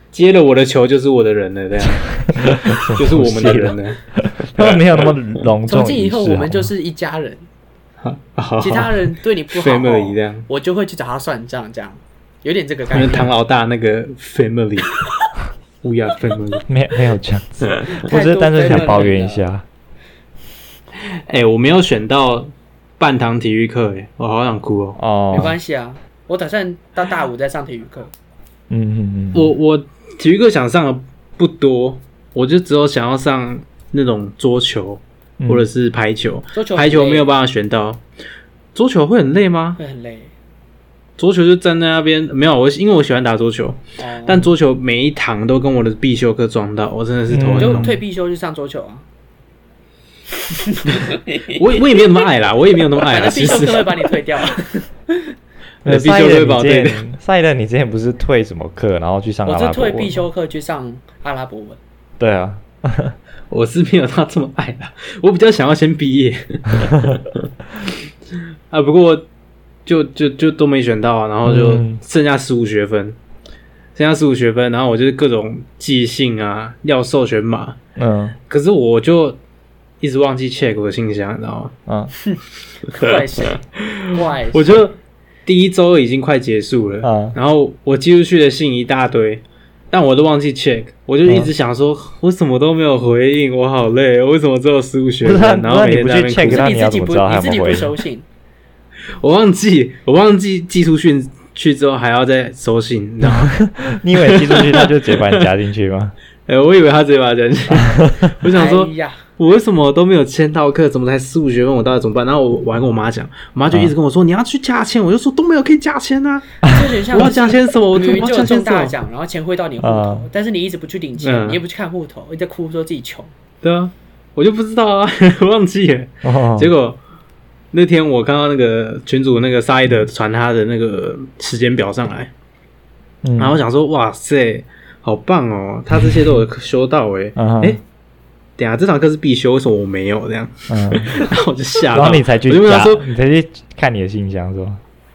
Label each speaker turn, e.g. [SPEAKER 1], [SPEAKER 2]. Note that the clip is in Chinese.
[SPEAKER 1] 接了我的球就是我的人 了，这样就是我们的人了。
[SPEAKER 2] 他们没有那么隆重
[SPEAKER 3] 从
[SPEAKER 2] 的
[SPEAKER 3] 今
[SPEAKER 2] 仪
[SPEAKER 3] 以
[SPEAKER 2] 式啊
[SPEAKER 3] 后我们就
[SPEAKER 2] 好吗
[SPEAKER 3] 是一家 人，
[SPEAKER 1] 好
[SPEAKER 3] 其他人对你不好，
[SPEAKER 1] 哦 family 这样，
[SPEAKER 3] 我就会去找他算账，这样有点这个
[SPEAKER 1] 因
[SPEAKER 3] 概
[SPEAKER 1] 为
[SPEAKER 3] 念。
[SPEAKER 1] 唐老大那个 family，we are family。
[SPEAKER 2] 没有没有这样 子，我
[SPEAKER 3] 多
[SPEAKER 2] 只是单纯想抱怨一
[SPEAKER 3] 非
[SPEAKER 2] 下。
[SPEAKER 1] 哎、我没有选到半堂体育课，哎，我好想哭哦。
[SPEAKER 2] 哦
[SPEAKER 3] 没，关系啊，我打算到大五再上体育课。
[SPEAKER 2] 嗯嗯嗯，
[SPEAKER 1] 我我体育课想上的不多，我就只有想要上那种桌球
[SPEAKER 2] 嗯
[SPEAKER 1] 或者是排球，
[SPEAKER 3] 桌球很
[SPEAKER 1] 排球没有
[SPEAKER 3] 累
[SPEAKER 1] 办法选到。桌球会很累吗？
[SPEAKER 3] 会很累，
[SPEAKER 1] 桌球就站在那边，没有我，因为我喜欢打桌球，
[SPEAKER 3] 哦
[SPEAKER 1] 但桌球每一堂都跟我的必修课撞到，我真的是
[SPEAKER 2] 嗯
[SPEAKER 1] 头
[SPEAKER 3] 你
[SPEAKER 1] 很
[SPEAKER 3] 就
[SPEAKER 1] 痛。
[SPEAKER 3] 退必修去上桌球啊，
[SPEAKER 1] 我也我也没有那么爱啦，我也没有那
[SPEAKER 2] 哎
[SPEAKER 1] 么爱
[SPEAKER 3] 反
[SPEAKER 1] 啦，
[SPEAKER 3] 正 必
[SPEAKER 1] 其
[SPEAKER 3] 修
[SPEAKER 1] 实
[SPEAKER 3] 课会把你退掉。啊
[SPEAKER 2] 那
[SPEAKER 1] 必修
[SPEAKER 2] 呃赛德
[SPEAKER 1] 都会
[SPEAKER 2] 你
[SPEAKER 1] 把我
[SPEAKER 2] 之
[SPEAKER 1] 对
[SPEAKER 2] 前赛德你之前不是退什么课，然后去上阿
[SPEAKER 3] 我是
[SPEAKER 2] 拉伯
[SPEAKER 3] 退
[SPEAKER 2] 文
[SPEAKER 3] 必
[SPEAKER 2] 吗
[SPEAKER 3] 修课去上阿拉伯 文，
[SPEAKER 2] 对啊，
[SPEAKER 1] 我是没有他这么爱啦，我比较想要先毕业。啊，不过就就就都没选到啊，然后就
[SPEAKER 2] 嗯
[SPEAKER 1] 剩下十五学分，剩下十五学分，然后我就是各种寄信啊，要授权码，
[SPEAKER 2] 嗯
[SPEAKER 1] 可是我就一直忘记 check 我的信箱，你知道吗？
[SPEAKER 2] 嗯
[SPEAKER 3] 怪谁？怪
[SPEAKER 1] 我就第一周已经快结束了，
[SPEAKER 2] 啊
[SPEAKER 1] 然后我寄出去的信一大堆，但我都忘记 check，我就一
[SPEAKER 2] 嗯
[SPEAKER 1] 直想说，我什么都没有回应，我好累，我为什么只有十 五学分？
[SPEAKER 2] 不是啊
[SPEAKER 1] 然后每天在那
[SPEAKER 2] 不是啊
[SPEAKER 1] 边
[SPEAKER 2] 你
[SPEAKER 3] 是你自己
[SPEAKER 2] 不去 check 他你要怎么
[SPEAKER 1] 哭
[SPEAKER 3] 不
[SPEAKER 2] 知道他
[SPEAKER 3] 你
[SPEAKER 2] 有
[SPEAKER 3] 自
[SPEAKER 2] 没
[SPEAKER 3] 己
[SPEAKER 2] 有
[SPEAKER 3] 不
[SPEAKER 2] 回应
[SPEAKER 3] 收信，
[SPEAKER 1] 我忘记，我忘记寄出讯去之后还要再收信，你知道 吗？
[SPEAKER 2] 你以为寄出去他就直接把你夹进去 吗？
[SPEAKER 1] 哎、我以为他直接把它讲起来， 我想说
[SPEAKER 3] 哎，呀，
[SPEAKER 1] 我为什么都没有签到课？怎么才十五学分？我到底怎么办？然后我我还跟我妈讲，我妈就
[SPEAKER 2] 嗯
[SPEAKER 1] 一直跟我说、你要去加签，我就说都没有可以加签 啊，
[SPEAKER 3] 这就像
[SPEAKER 1] 我要加签什么？我
[SPEAKER 3] 明明
[SPEAKER 1] 我
[SPEAKER 3] 就
[SPEAKER 1] 要加
[SPEAKER 3] 有
[SPEAKER 1] 签
[SPEAKER 3] 中
[SPEAKER 1] 什
[SPEAKER 3] 大
[SPEAKER 1] 么？
[SPEAKER 3] 奖，然后钱汇到你户头，但是你一直不去领钱，
[SPEAKER 1] 啊嗯
[SPEAKER 3] 你也不去看户头，一直在哭说自己 穷。
[SPEAKER 1] 对啊，我就不知道啊， 我忘记了。
[SPEAKER 2] 哦，
[SPEAKER 1] 结果那天我看到那个群主那个沙伊德传他的那个时间表上来，
[SPEAKER 2] 嗯
[SPEAKER 1] 然后我想说哇塞，好棒哦，他这些都有修到诶、欸。
[SPEAKER 2] 嗯哼
[SPEAKER 1] 诶等一下这堂课是必修，为什么我没有这样？
[SPEAKER 2] 嗯，
[SPEAKER 1] 然后我就吓
[SPEAKER 2] 然
[SPEAKER 1] 到，
[SPEAKER 2] 后你才去
[SPEAKER 1] 我就跟
[SPEAKER 2] 夹
[SPEAKER 1] 他说，
[SPEAKER 2] 你才去看你的信箱是吧？